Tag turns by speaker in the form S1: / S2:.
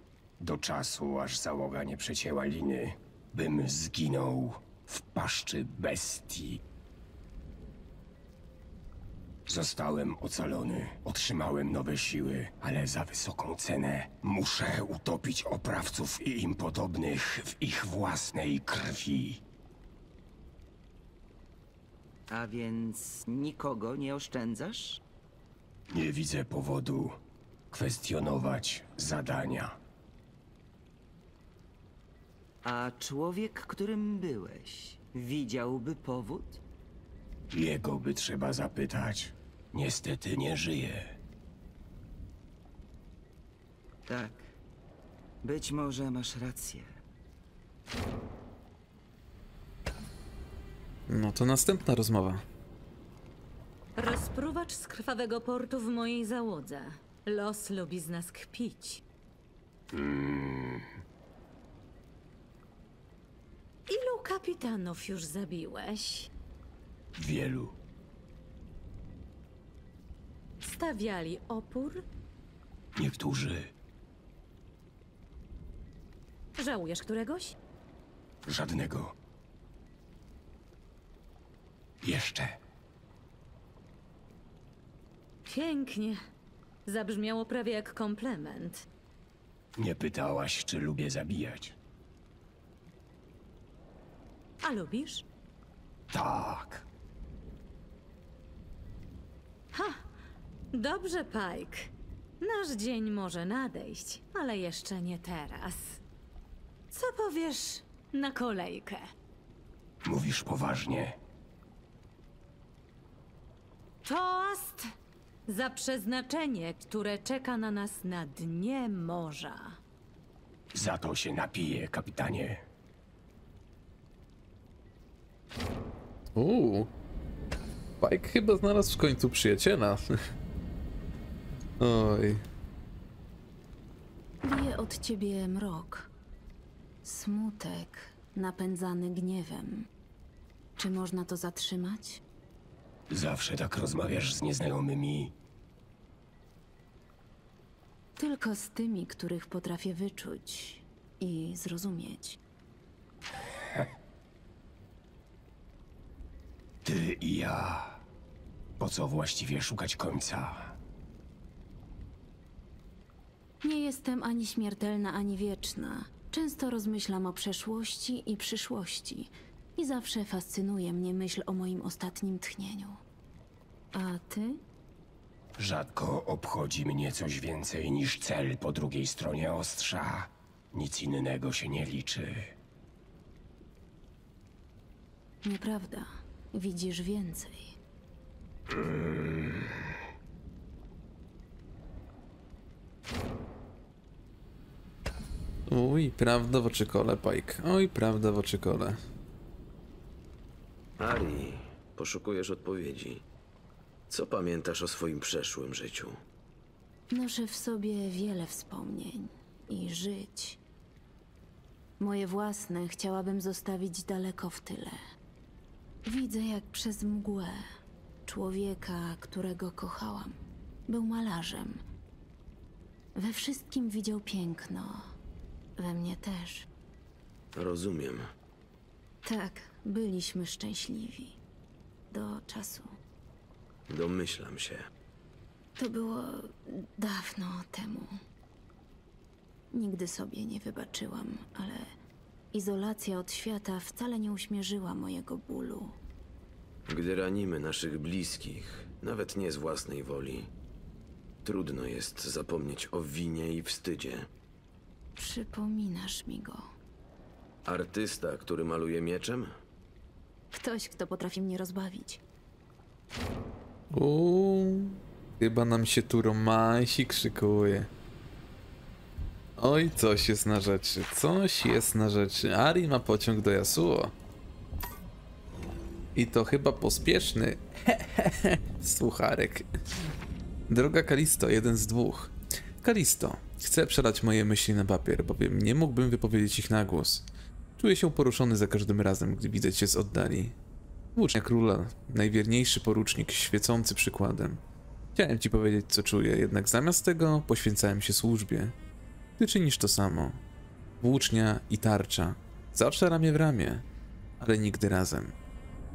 S1: Do czasu, aż załoga nie przecięła liny, bym zginął w paszczy bestii. Zostałem ocalony, otrzymałem nowe siły, ale za wysoką cenę muszę utopić oprawców i im podobnych w ich własnej krwi.
S2: A więc nikogo nie oszczędzasz?
S1: Nie widzę powodu kwestionować zadania.
S2: A człowiek, którym byłeś, widziałby powód?
S1: Jego by trzeba zapytać. Niestety nie żyje.
S2: Tak. Być może masz rację.
S3: No to następna rozmowa.
S4: Rozpruwacz z krwawego portu w mojej załodze. Los lubi z nas kpić. Ilu kapitanów już zabiłeś?
S1: Wielu.
S4: Stawiali opór?
S1: Niektórzy
S4: Żałujesz któregoś?
S1: żadnego. Jeszcze.
S4: Pięknie. Zabrzmiało prawie jak komplement.
S1: Nie pytałaś, czy lubię zabijać.
S4: A lubisz?
S1: Tak.
S4: Dobrze, Pike. Nasz dzień może nadejść, ale jeszcze nie teraz. Co powiesz na kolejkę?
S1: Mówisz poważnie.
S4: Toast za przeznaczenie, które czeka na nas na dnie morza.
S1: Za to się napiję, kapitanie.
S3: Uuu. Pike chyba znalazł w końcu przyjaciela. Oj.
S5: Bije od ciebie mrok. Smutek napędzany gniewem. Czy można to zatrzymać?
S1: Zawsze tak rozmawiasz z nieznajomymi.
S5: Tylko z tymi, których potrafię wyczuć i zrozumieć.
S1: Ty i ja. Po co właściwie szukać końca?
S5: Nie jestem ani śmiertelna, ani wieczna. Często rozmyślam o przeszłości i przyszłości. I zawsze fascynuje mnie myśl o moim ostatnim tchnieniu. A ty?
S1: Rzadko obchodzi mnie coś więcej niż cel po drugiej stronie ostrza. Nic innego się nie liczy.
S5: Nieprawda. Widzisz więcej.
S3: Uj, prawda w oczykole, Pike. Oj, prawda w oczykole.
S6: Ari, poszukujesz odpowiedzi. Co pamiętasz o swoim przeszłym życiu?
S5: Noszę w sobie wiele wspomnień i żyć. Moje własne chciałabym zostawić daleko w tyle. Widzę jak przez mgłę człowieka, którego kochałam. Był malarzem. We wszystkim widział piękno. We mnie też.
S6: Rozumiem.
S5: Tak, byliśmy szczęśliwi. Do czasu.
S6: Domyślam się.
S5: To było dawno temu. Nigdy sobie nie wybaczyłam, ale izolacja od świata wcale nie uśmierzyła mojego bólu.
S6: Gdy ranimy naszych bliskich, nawet nie z własnej woli, Trudno jest zapomnieć o winie i wstydzie.
S5: Przypominasz mi go.
S6: Artysta, który maluje mieczem?
S5: Ktoś, kto potrafi mnie rozbawić.
S3: Uuu, chyba nam się tu romansik szykuje. Oj, coś jest na rzeczy, coś jest na rzeczy. Ari ma pociąg do Yasuo. I to chyba pospieszny. Słucharek. Droga Kalisto, jeden z dwóch. Kalisto, chcę przelać moje myśli na papier, bowiem nie mógłbym wypowiedzieć ich na głos. Czuję się poruszony za każdym razem, gdy widzę cię z oddali. Włócznia króla, najwierniejszy porucznik, świecący przykładem. Chciałem ci powiedzieć, co czuję, jednak zamiast tego poświęcałem się służbie. Ty czynisz to samo. Włócznia i tarcza. Zawsze ramię w ramię, ale nigdy razem.